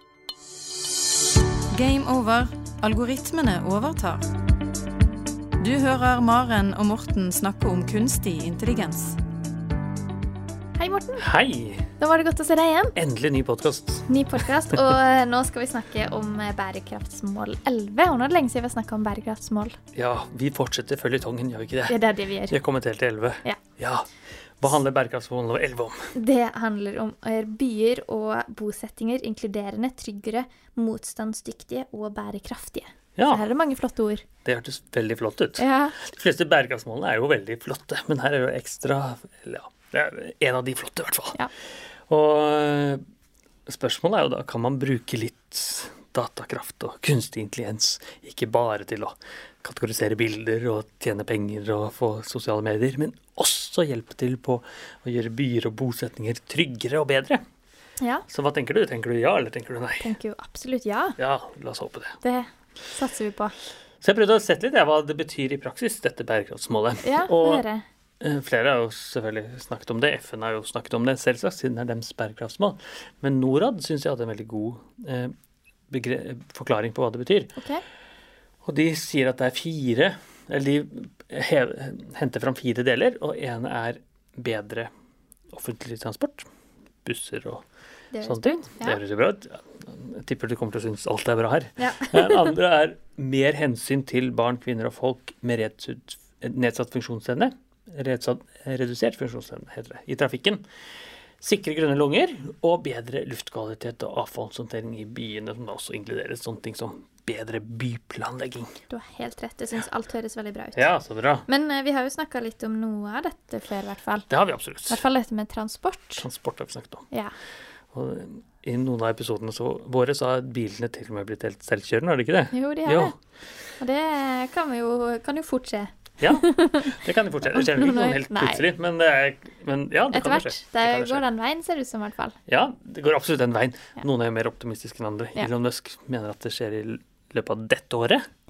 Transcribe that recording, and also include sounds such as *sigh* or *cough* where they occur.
Game over. Algoritmene overtar. Du hører Maren og Morten snakke om kunstig intelligens. Hei, Morten. Hei! Da var det godt å se deg igjen. Endelig ny podkast. Ny podkast. Og eh, nå skal vi snakke om eh, bærekraftsmål 11. Og nå er det lenge siden vi har snakka om bærekraftsmål. Ja, vi fortsetter føljetongen, gjør vi ikke Det det? er det vi gjør. Vi er kommet helt til 11. Ja. Ja. Hva handler bærekraftsmål nummer 11 om? Det handler om eh, byer og bosettinger inkluderende, tryggere, motstandsdyktige og bærekraftige. Ja, Så her er det mange flotte ord. det hørtes veldig flott ut. Ja. De fleste bærekraftsmålene er jo veldig flotte, men her er det jo ekstra eller Ja, det er en av de flotte, i hvert fall. Ja. Og øh, spørsmålet er jo da kan man bruke litt datakraft og kunstig intelligens, ikke bare til å kategorisere bilder og tjene penger og få sosiale medier, men også hjelpe til på å gjøre byer og bosetninger tryggere og bedre. ja. Så hva tenker du? Tenker du ja, eller tenker du nei? Tenker jo absolutt ja. Ja, la oss håpe det. Det satser vi på. Så jeg prøvde å sette litt jeg, hva det betyr i praksis, dette bærekraftsmålet. Ja, og eh, flere har jo selvfølgelig snakket om det. FN har jo snakket om det, selvsagt, siden det er deres bærekraftsmål. Men Norad syns jeg hadde en veldig god eh, forklaring på hva det betyr. OK. Og de sier at det er fire Eller de hev, henter fram fire deler, og én er bedre offentlig transport. Busser og sånne ting. Det høres jo bra ut. Jeg tipper du kommer til å synes alt er bra her. Ja. *laughs* Den andre er mer hensyn til barn, kvinner og folk med redsatt, nedsatt funksjonsevne. Redsatt, redusert funksjonsevne, heter det, i trafikken. Sikre grønne lunger og bedre luftkvalitet og avfallshåndtering i byene, som da også inkluderer sånne ting som bedre byplanlegging. Du har helt rett. Jeg syns alt høres veldig bra ut. Ja, så bra. Men uh, vi har jo snakka litt om noe av dette før, i hvert fall. Det har vi absolutt. I hvert fall dette med transport. Transport har vi snakket om. Ja. Og I noen av episodene så, våre så har bilene til og med blitt helt selvkjørende, har de ikke det? Jo, de har Jo. det. Og det kan, vi jo, kan jo fort skje. Ja, det kan de fortsette. Det skjer ikke sånn helt plutselig, men, det men ja, det Etter kan jo hvert. skje. Det hvert, det går den veien, ser det ut som, i hvert fall. Ja, det går absolutt den veien. Noen er jo mer optimistiske enn andre. Ja. Elon Musk mener at det skjer i løpet av dette året.